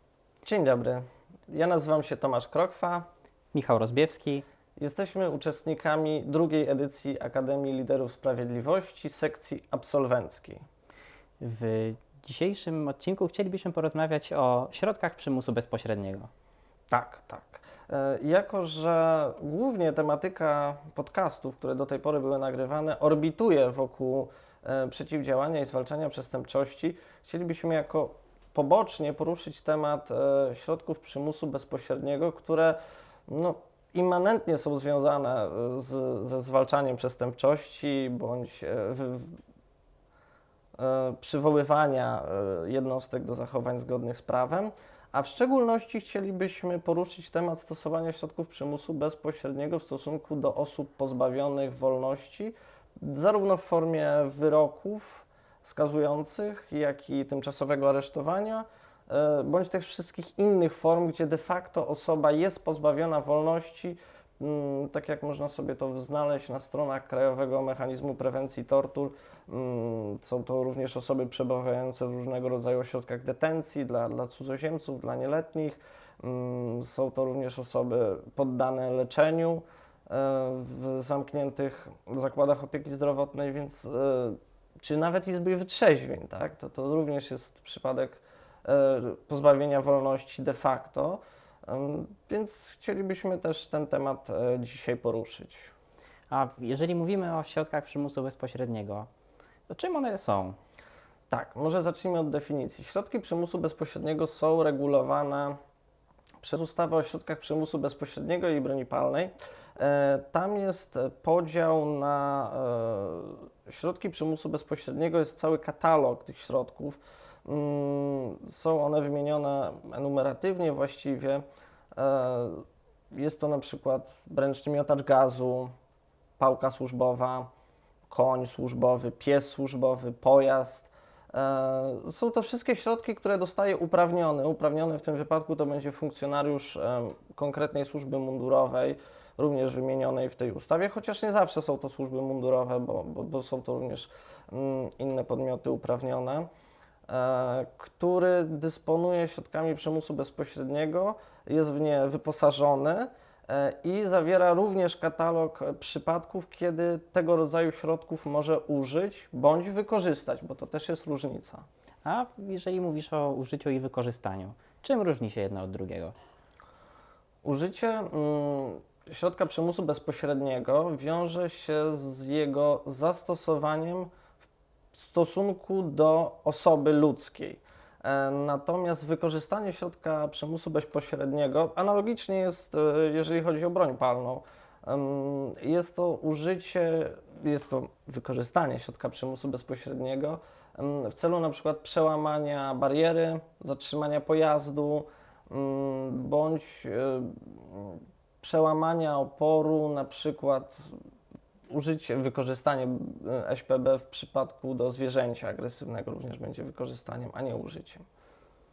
Dzień dobry. Ja nazywam się Tomasz Krokwa. Michał Rozbiewski. Jesteśmy uczestnikami drugiej edycji Akademii Liderów Sprawiedliwości sekcji absolwenckiej. W dzisiejszym odcinku chcielibyśmy porozmawiać o środkach przymusu bezpośredniego. Tak, tak. E, Jako, że głównie tematyka podcastów, które do tej pory były nagrywane, orbituje wokół e, przeciwdziałania i zwalczania przestępczości, chcielibyśmy jako pobocznie poruszyć temat e, środków przymusu bezpośredniego, które no, immanentnie są związane z, ze zwalczaniem przestępczości bądź e, przywoływania jednostek do zachowań zgodnych z prawem. A w szczególności chcielibyśmy poruszyć temat stosowania środków przymusu bezpośredniego w stosunku do osób pozbawionych wolności, zarówno w formie wyroków skazujących, jak i tymczasowego aresztowania, e, bądź tych wszystkich innych form, gdzie de facto osoba jest pozbawiona wolności, tak jak można sobie to znaleźć na stronach Krajowego Mechanizmu Prewencji Tortur. Mm, Są to również osoby przebywające w różnego rodzaju ośrodkach detencji dla, dla cudzoziemców, dla nieletnich. Mm, Są to również osoby poddane leczeniu e, w zamkniętych zakładach opieki zdrowotnej, więc e, czy nawet izby wytrzeźwień, tak? To, to również jest przypadek e, pozbawienia wolności de facto. Więc chcielibyśmy też ten temat e, dzisiaj poruszyć. A jeżeli mówimy o środkach przymusu bezpośredniego, to czym one są? Tak, może zacznijmy od definicji. Środki przymusu bezpośredniego są regulowane przez ustawę o środkach przymusu bezpośredniego i broni palnej. E, Tam jest podział na e, środki przymusu bezpośredniego, jest cały katalog tych środków. Mm, Są one wymienione enumeratywnie właściwie. E, Jest to na przykład ręczny miotacz gazu, pałka służbowa, koń służbowy, pies służbowy, pojazd. E, Są to wszystkie środki, które dostaje uprawniony. Uprawniony w tym wypadku to będzie funkcjonariusz em, konkretnej służby mundurowej, również wymienionej w tej ustawie, chociaż nie zawsze są to służby mundurowe, bo, bo, bo są to również mm, inne podmioty uprawnione, e, który dysponuje środkami przymusu bezpośredniego, jest w nie wyposażony e, i zawiera również katalog e, przypadków, kiedy tego rodzaju środków może użyć bądź wykorzystać, bo to też jest różnica. A jeżeli mówisz o użyciu i wykorzystaniu, czym różni się jedno od drugiego? Użycie mm, środka przymusu bezpośredniego wiąże się z jego zastosowaniem stosunku do osoby ludzkiej. E, Natomiast wykorzystanie środka przymusu bezpośredniego analogicznie jest, e, jeżeli chodzi o broń palną. Jest to użycie, jest to wykorzystanie środka przymusu bezpośredniego w celu na przykład przełamania bariery, zatrzymania pojazdu, bądź e, przełamania oporu, na przykład użycie, wykorzystanie e, SPB w przypadku do zwierzęcia agresywnego również będzie wykorzystaniem, a nie użyciem.